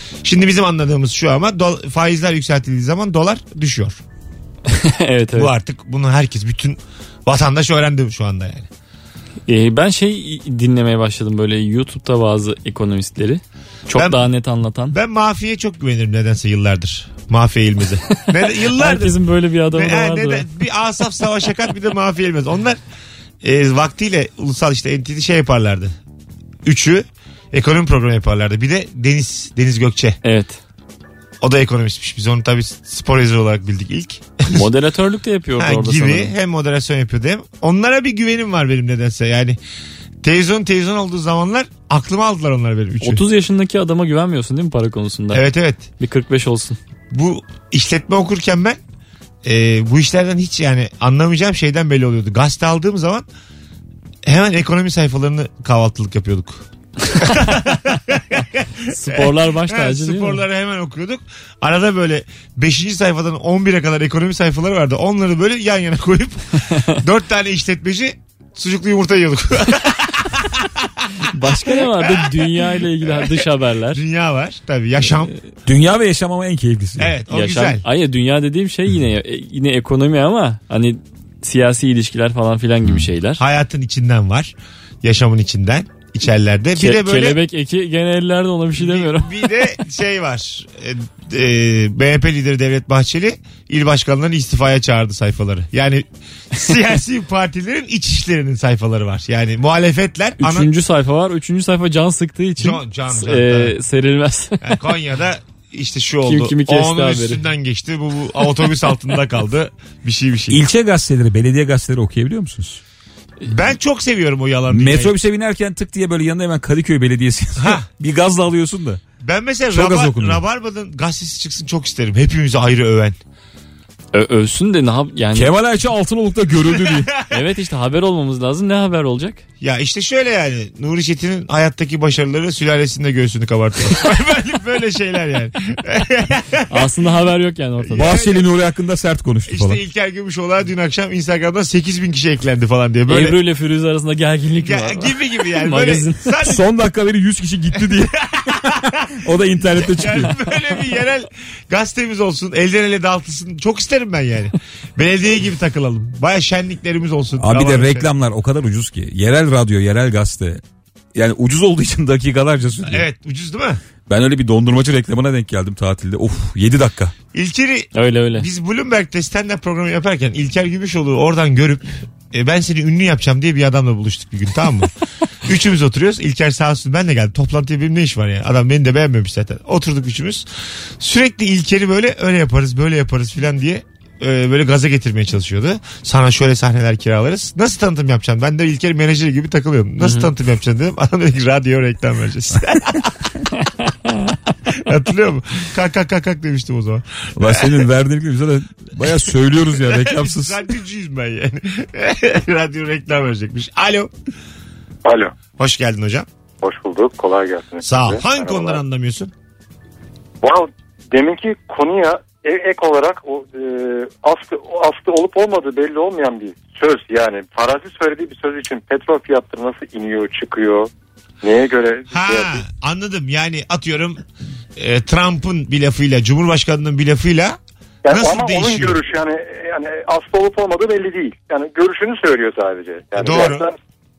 Şimdi bizim anladığımız şu ama do- faizler yükseltildiği zaman dolar düşüyor. evet evet. Bu artık bunu herkes bütün vatandaş öğrendi şu anda yani. Ee, ben şey dinlemeye başladım böyle YouTube'da bazı ekonomistleri. Çok Ben- daha net anlatan. Ben mafiye çok güvenirim nedense yıllardır. Mafiye ilmize. Ne, yıllardır. Herkesin böyle bir adamı Ne, da ha, vardır. neden- bir Asaf Savaş Akat bir de mafiye ilmez. Onlar e, vaktiyle ulusal işte entity şey yaparlardı. Üçü ekonomi programı yaparlardı. Bir de Deniz, Deniz Gökçe. Evet. O da ekonomistmiş. Biz onu tabii spor yazarı olarak bildik ilk. Moderatörlük de yapıyor Ha, orada gibi sanırım. hem moderasyon yapıyordu hem. Onlara bir güvenim var benim nedense yani. Televizyon televizyon olduğu zamanlar aklıma aldılar onlar benim üçü. 30 yaşındaki adama güvenmiyorsun değil mi para konusunda? Evet evet. Bir 45 olsun. Bu işletme okurken ben e, bu işlerden hiç yani anlamayacağım şeyden belli oluyordu. Gazete aldığım zaman hemen ekonomi sayfalarını kahvaltılık yapıyorduk. Sporlar baş Ha, tacı değil mi? sporları hemen okuyorduk. Arada böyle 5. sayfadan 11'e kadar ekonomi sayfaları vardı. Onları böyle yan yana koyup 4 tane işletmeci sucuklu yumurta yiyorduk. Başka ne vardı? Dünya ile ilgili dış haberler. Dünya var tabii yaşam. Dünya ve yaşam ama en keyiflisi. Evet o Ee, Yaşam. güzel. Hayır dünya dediğim şey yine e, yine ekonomi ama hani siyasi ilişkiler falan filan gibi şeyler. Hayatın içinden var. Yaşamın içinden. içerlerde. Bir Ke- de böyle Kelebek eki gene ellerde ona bir şey demiyorum. bir de şey var. E, e, BHP lideri Devlet Bahçeli il başkanlarını istifaya çağırdı sayfaları. Yani siyasi partilerin iç işlerinin sayfaları var. Yani muhalefetler ana- Üçüncü sayfa var. Üçüncü sayfa can sıktığı için Can- can- s- can, e, tabii. serilmez. Yani Konya'da işte şu oldu. Kim kimi kesti Onun haberi. üstünden geçti. Bu, bu otobüs altında kaldı. Bir şey bir şey. İlçe gazeteleri, belediye gazeteleri okuyabiliyor musunuz? Ben çok seviyorum o yalan dünyayı. Metrobüse binerken tık diye böyle yanına hemen Kadıköy Belediyesi. bir gazla alıyorsun da. Ben mesela Çok az Rabar, okunuyor. Rabarba'nın gazetesi çıksın çok isterim. Hepimizi ayrı öven. Ö- ölsün de ne yap yani. Kemal Ayça Altınoluk'ta görüldü diye. evet işte haber olmamız lazım. Ne haber olacak? Ya işte şöyle yani. Nuri Çetin'in hayattaki başarıları sülalesinde göğsünü kabartıyor. böyle, böyle şeyler yani. Aslında haber yok yani ortada. Bahçeli Nuri hakkında sert konuştu falan. İşte İlker Gümüşoğlu'na dün akşam Instagram'da 8000 kişi eklendi falan diye. Böyle Ebru ile Firuze arasında gerginlik mi Ya, var. gibi gibi yani. böyle, Magazin. sadece Son dakika biri 100 kişi gitti diye. o da internette çıkıyor. Yani böyle bir yerel gazetemiz olsun. Elden ele dağıtılsın. Çok isterim ben yani. Belediye gibi takılalım. Baya şenliklerimiz olsun. Abi de Tamam. reklamlar o kadar ucuz ki. Yerel radyo, yerel gazete. Yani ucuz olduğu için dakikalarca sürüyor. Evet ucuz değil mi? Ben öyle bir dondurmacı reklamına denk geldim tatilde. Of 7 dakika. İlker'i Öyle öyle. biz Bloomberg'de stand-up programı yaparken İlker Gümüşoğlu oradan görüp e, ben seni ünlü yapacağım diye bir adamla buluştuk bir gün tamam mı? üçümüz oturuyoruz. İlker sağ olsun ben de geldim. Toplantıya benim ne iş var yani? Adam beni de beğenmemiş zaten. Oturduk üçümüz. Sürekli İlker'i böyle öyle yaparız böyle yaparız filan diye e, böyle gaza getirmeye çalışıyordu. Sana şöyle sahneler kiralarız. Nasıl tanıtım yapacaksın? Ben de İlker'in menajeri gibi takılıyorum. Nasıl tanıtım yapacaksın dedim. Adam dedi ki radyo reklam vereceğiz. Hatırlıyor musun? Kalk kalk kalk kalk demiştim o zaman. Ulan senin verdiğin gibi bize de baya söylüyoruz ya reklamsız. Radyocuyuz ben yani. Radyo reklam verecekmiş. Alo. Alo. Hoş geldin hocam. Hoş bulduk. Kolay gelsin. Sağ ol. Size. Hangi Merhabalar. konuları anlamıyorsun? Ya deminki konuya e- ek olarak o, e, aslı, o aslı olup olmadığı belli olmayan bir söz yani. Farazi söylediği bir söz için petrol fiyatları nasıl iniyor çıkıyor neye göre Ha şey yapıyor? anladım. Yani atıyorum e, Trump'ın bir lafıyla, Cumhurbaşkanı'nın bir lafıyla Yani nasıl ama onun değişiyor? görüşü yani yani aslı olup olmadığı belli değil. Yani görüşünü söylüyor sadece. Yani Doğru. biraz da-